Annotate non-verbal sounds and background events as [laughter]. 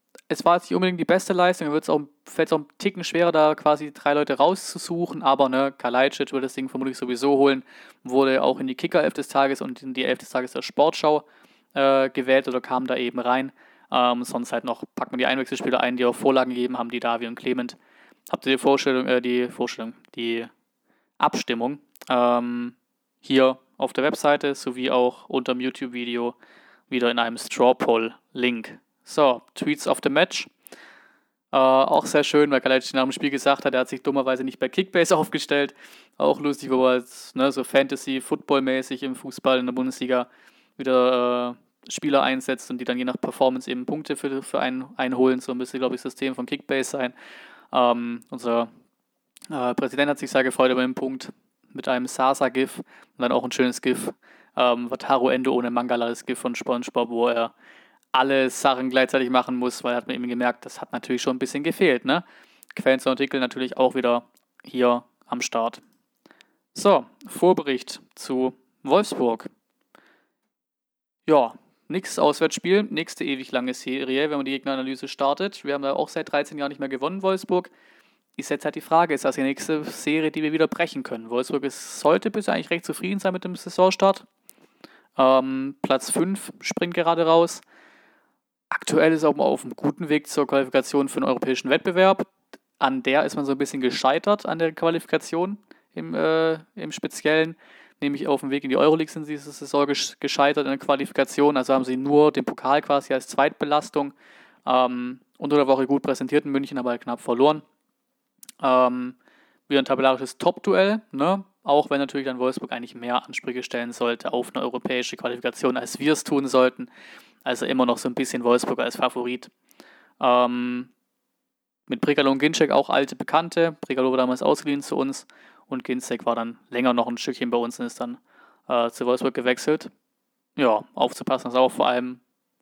es war jetzt nicht unbedingt die beste Leistung, wird es auch, fällt es auch einen Ticken schwerer, da quasi drei Leute rauszusuchen, aber ne, Kalajdzic wird das Ding vermutlich sowieso holen, wurde auch in die Kicker-Elf des Tages und in die Elf des Tages der Sportschau äh, gewählt oder kam da eben rein. Ähm, sonst halt noch packt man die Einwechselspieler ein, die auch Vorlagen gegeben haben, die Davi und Clement. Habt ihr die Vorstellung, äh, die Vorstellung, die Abstimmung ähm, hier auf der Webseite sowie auch unter dem YouTube-Video wieder in einem Straw Poll-Link so, Tweets of the Match. Äh, auch sehr schön, weil Kalajdzic nach dem Spiel gesagt hat, er hat sich dummerweise nicht bei Kickbase [laughs] aufgestellt. Auch lustig, wo er ne, so Fantasy-Football-mäßig im Fußball in der Bundesliga wieder äh, Spieler einsetzt und die dann je nach Performance eben Punkte für, für einen einholen. So müsste, glaube ich, das System von Kickbase sein. Ähm, unser äh, Präsident hat sich sehr gefreut über den Punkt mit einem Sasa-GIF und dann auch ein schönes GIF. Ähm, Wataru Ende ohne Mangala, das GIF von SpongeBob, wo er alle Sachen gleichzeitig machen muss, weil hat man eben gemerkt, das hat natürlich schon ein bisschen gefehlt. Ne? Quellen zum Artikel natürlich auch wieder hier am Start. So, Vorbericht zu Wolfsburg. Ja, nix Auswärtsspiel, nächste ewig lange Serie, wenn man die Gegneranalyse startet. Wir haben da auch seit 13 Jahren nicht mehr gewonnen, Wolfsburg. Ist jetzt halt die Frage, ist das die nächste Serie, die wir wieder brechen können? Wolfsburg ist, sollte bisher eigentlich recht zufrieden sein mit dem Saisonstart. Ähm, Platz 5 springt gerade raus. Aktuell ist auch mal auf einem guten Weg zur Qualifikation für einen europäischen Wettbewerb. An der ist man so ein bisschen gescheitert, an der Qualifikation im, äh, im Speziellen. Nämlich auf dem Weg in die Euroleague sind sie diese Saison gescheitert in der Qualifikation. Also haben sie nur den Pokal quasi als Zweitbelastung ähm, unter der Woche gut präsentiert in München, aber knapp verloren. Ähm, wieder ein tabellarisches Top-Duell, ne? auch wenn natürlich dann Wolfsburg eigentlich mehr Ansprüche stellen sollte auf eine europäische Qualifikation, als wir es tun sollten. Also immer noch so ein bisschen Wolfsburg als Favorit. Ähm, mit Brigalo und Ginczek auch alte Bekannte. Brigalo war damals ausgeliehen zu uns und Ginczek war dann länger noch ein Stückchen bei uns und ist dann äh, zu Wolfsburg gewechselt. Ja, aufzupassen ist auch vor allem